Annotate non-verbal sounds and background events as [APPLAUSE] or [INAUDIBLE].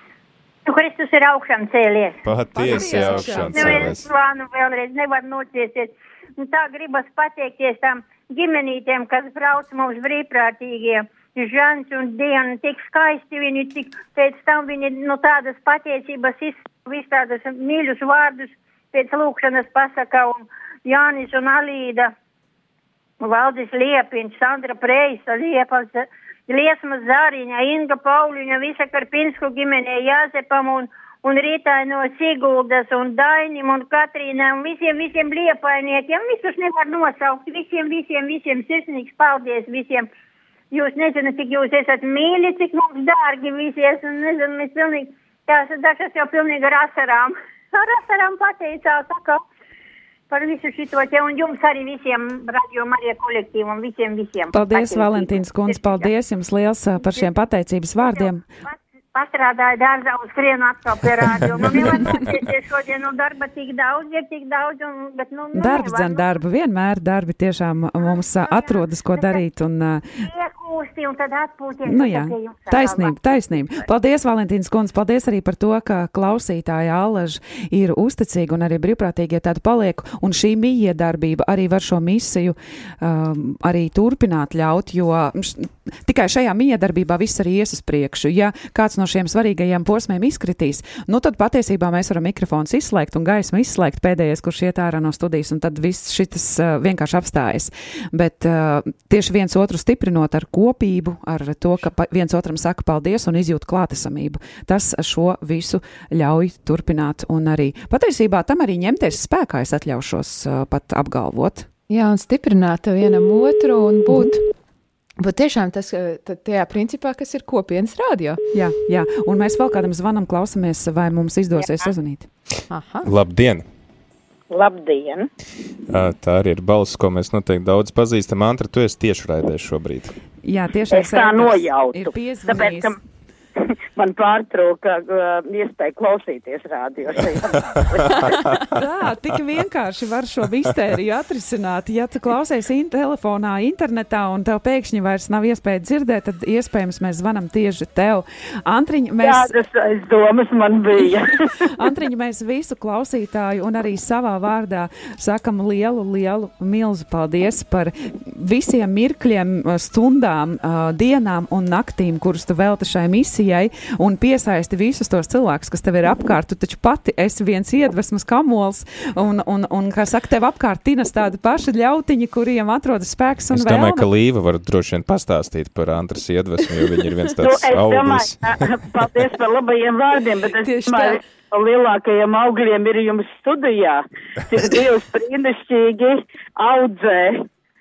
Nu, Kristus ir augšām cēlies. Patiesi augšām Nu, es cēlies. zvanu vēlreiz, nevaru nociesties. Nu, Tā gribas pateikties tām ģimenītēm, kas brauc mums brīvprātīgie. Žants un Diena, tik skaisti viņi, tik pēc tam viņi, nu, tādas pateicības visu tādas mīļus vārdus. pēc lūkšanas pasaka un Jānis un Alīda, Valdis Liepiņš, Sandra Preisa, Liepas, Liesmas Zāriņa, Inga Pauliņa, visa Karpinsku ģimenē, Jāzepam un, un Rītai no Siguldas un Dainim un Katrīnai un visiem, visiem liepainiekiem. Visus nevar nosaukt. Visiem, visiem, visiem sirsnīgs paldies visiem. Jūs nezināt, cik jūs esat mīļi, cik mums dārgi visi esat. Nezinu, mēs pilnīgi, tās dažas jau pilnīgi ar asarām. [LAUGHS] Ar asarām pateicās, tā kā par visu šito te un jums arī visiem radio Marija kolektīvam, visiem, visiem. Paldies, Pateicība. Valentīnas kundze, paldies jums liels ā, par šiem pateicības vārdiem. Pastrādāju dārzā uz skrienu atkal pie rādio. Man nevar nocieties šodien, nu darba tik daudz, ir tik daudz, un, bet nu. nu Darbs, dzen darba, vienmēr darbi tiešām mums ā, atrodas, ko darīt. Un, ā, Iekūsti un tad atpūties. Nu jā, taisnība, taisnība. Paldies, Valentīnas kundze, paldies arī par to, ka klausītāji Allaž ir uzticīgi un arī brīvprātīgie tādi paliek, un šī miedarbība arī var šo misiju um, arī turpināt ļaut, jo š, tikai šajā miedarbībā viss arī ies uz priekšu. Ja kāds no šiem svarīgajiem posmiem izkritīs, nu tad patiesībā mēs varam mikrofons izslēgt un gaismu izslēgt pēdējais, kurš iet ārā no studijas, un tad viss šis uh, vienkārši apstājas. Bet uh, tieši viens otru stiprinot ar kopību, ar to, ka viens otram saka paldies un izjūt klātesamību, tas šo visu ļauj turpināt un arī patiesībā tam arī ņemties spēkā, es atļaušos pat apgalvot. Jā, un stiprināt vienam otru un būt. Bet tiešām tas tad tajā principā, kas ir kopienas rādio. Jā, jā, un mēs vēl kādam zvanam, klausamies, vai mums izdosies sazvanīt. Aha. Labdien! Labdien! Tā arī ir balss, ko mēs noteikti daudz pazīstam. Antra, tu esi tieši raidē šobrīd. Jā, tiešām Es tā nojautu. Ir Tāpēc, piezvanījis. ka [LAUGHS] man pārtrauka uh, iespēja klausīties rādio. [LAUGHS] Tā, tik vienkārši var šo mistēriju atrisināt. Ja tu klausies in telefonā, internetā, un tev pēkšņi vairs nav iespēja dzirdēt, tad iespējams mēs zvanam tieši tev. Antriņ, mēs, Tādas aizdomas man bija. [LAUGHS] Antriņ, mēs visu klausītāju un arī savā vārdā sakam lielu, lielu, milzu paldies par visiem mirkļiem, stundām, ā, dienām un naktīm, kurus tu velti šai misijai un piesaisti visus tos cilvēkus, kas tev ir apkārt. Tu taču pati esi viens iedvesmas kamols un, un, un kā saka, tev apkārt tinas tādi paši ļautiņi, kuriem atrodas spēks un Es domāju, ka vēlme. Līva var droši vien pastāstīt par Antras iedvesmu, jo viņa ir viens Nu, tāds es auglis. domāju, [LAUGHS] paldies par labajiem vārdiem, bet es Tieši domāju, ka lielākajiem augļiem ir jums studijā. Cik [LAUGHS] Dievs brīnišķīgi audzē